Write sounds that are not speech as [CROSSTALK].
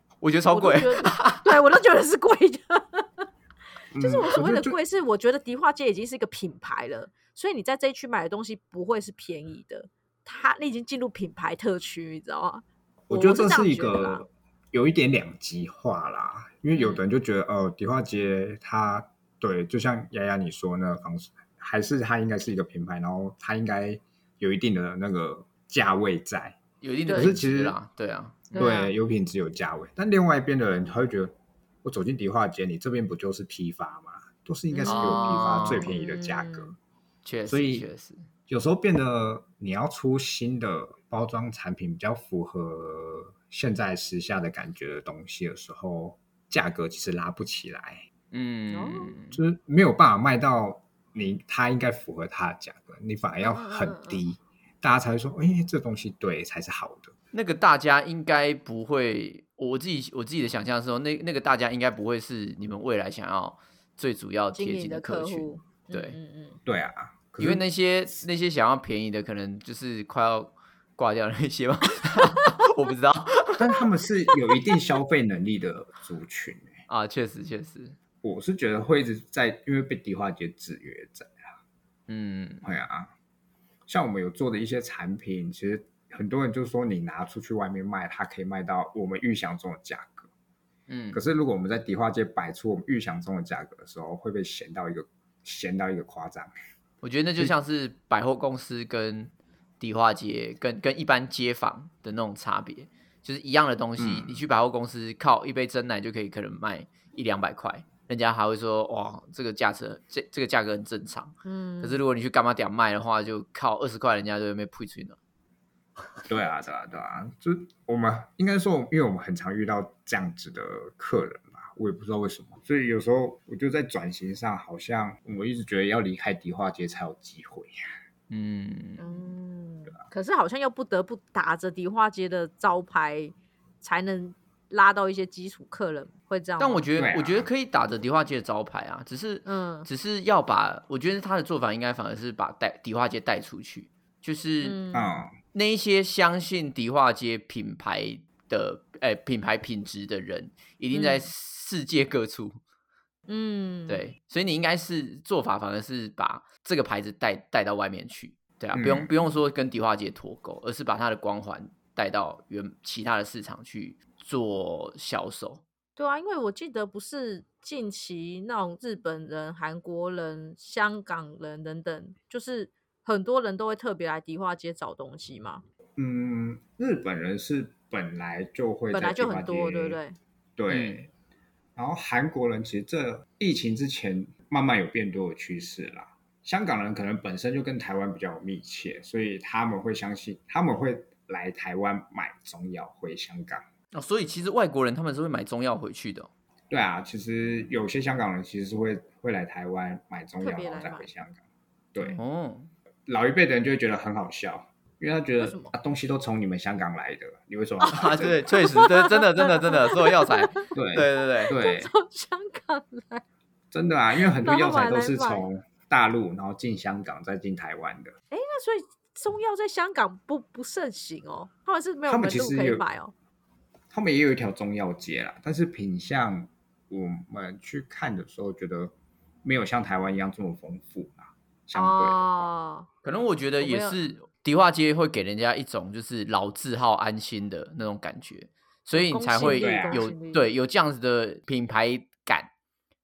我觉得超我都贵觉。得对我都觉得是贵的。就是嗯我所谓觉的得就贵，是我觉得迪化街已经是一个品牌了，所以你在这一区买的东西不会是便宜的，它你已经进入品牌特区，你知道吗？我我觉得是这这样是一觉得啦嗯个有一点两极化啦，因为有的人就觉得，哦、迪化街它对，就像丫丫你说那个方式，还是它应该是一个品牌，然后它应该有一定的那个价位在，有一定的可是品其质实啦，对啊，对对，啊有品质有价位。但另外一边的人，他会觉得，我走进迪化街，你这边不就是批发吗？都是应该是给我批发哦最便宜的价格。嗯确所实以确实，有时候变得你要出新的包装产品，比较符合现在时下的感觉的东西的时候，价格其实拉不起来，哦嗯，就是没有办法卖到你它应该符合它的价格，你反而嗯要很低，大家才会说，哎、这东西对才是好的。那个大家应该不会，我自己我自己的想象的时候，那那个大家应该不会是你们未来想要最主要经贴营近的客客群，户，嗯对嗯嗯，对啊，可因为是那些那些想要便宜的，可能就是快要挂掉那些吧， [LAUGHS] 我不知道但他们是有一定消费能力的族群、欸啊，确实确实，我是觉得会一直在，因为被迪化街制约在。嗯，会啊，像我们有做的一些产品，其实很多人就说你拿出去外面卖，它可以卖到我们预想中的价格。嗯可，是如果我们在迪化街摆出我们预想中的价格的时候，会被嫌到一个嫌到一个夸张。我觉得那就像是百货公司跟迪化街跟跟一般街坊的那种差别，就是一样的东西，嗯你去百货公司靠一杯真奶就可以可能卖一两百块，人家还会说哇这个价格这这个价格很正常。嗯可是如果你去干嘛点卖的话，就靠二十块，人家就会被退出了。 [LAUGHS] 对啊，对啊，对啊，就我们应该说，因为我们很常遇到这样子的客人吧，我也不知道为什么，所以有时候我就在转型上，好像我一直觉得要离开迪化街才有机会。嗯，嗯，可是好像又不得不打着迪化街的招牌，才能拉到一些基础客人，会这样吗。但我觉得、对啊我觉得可以打着迪化街的招牌啊，只是嗯只是要把我觉得他的做法应该反而是把带迪化街带出去，就是嗯嗯，那一些相信迪化街品牌的诶、呃品牌品质的人，一定在嗯世界各处。嗯，对，所以你应该是做法，反而是把这个牌子带带到外面去。对啊，嗯不用不用说跟迪化街脱钩，而是把它的光环带到原其他的市场去做销售。对啊，因为我记得不是近期那种日本人、韩国人、香港人等等，就是很多人都会特别来迪化街找东西嘛，嗯，日本人是本来就会本来在就批很发多，街对不？对？ [LAUGHS] 对。嗯然后韩国人其实这疫情之前慢慢有变多的趋势啦。香港人可能本身就跟台湾比较有密切，所以他们会相信他们会来台湾买中药回香港。哦，所以其实外国人他们是会买中药回去的哦、对啊，其实有些香港人其实是会会来台湾买中特药，别然后来再买回香港。对，哦，老一辈的人就会觉得很好笑，因为他觉为什得么哦啊东西都从你们香港来的，你为什么要啊，买这个？ [LAUGHS] 对，确实，对，真的，真的，真的，所有药 [LAUGHS] 材，对对对对，对，从香港来，真的啊，因为很多然后药材都是买来买从大陆，然后进香港，再进台湾的。那所以中药在香港不不盛行哦，他们是没有他门们其路实可以有买哦。他们也有一条中药街啦，但是品相我们去看的时候，觉得没有像台湾一样这么丰富啊。相对的，哦，可能我觉得我也没有是迪化街会给人家一种就是老字号安心的那种感觉，所以你才会公信力有公信力对有这样子的品牌感，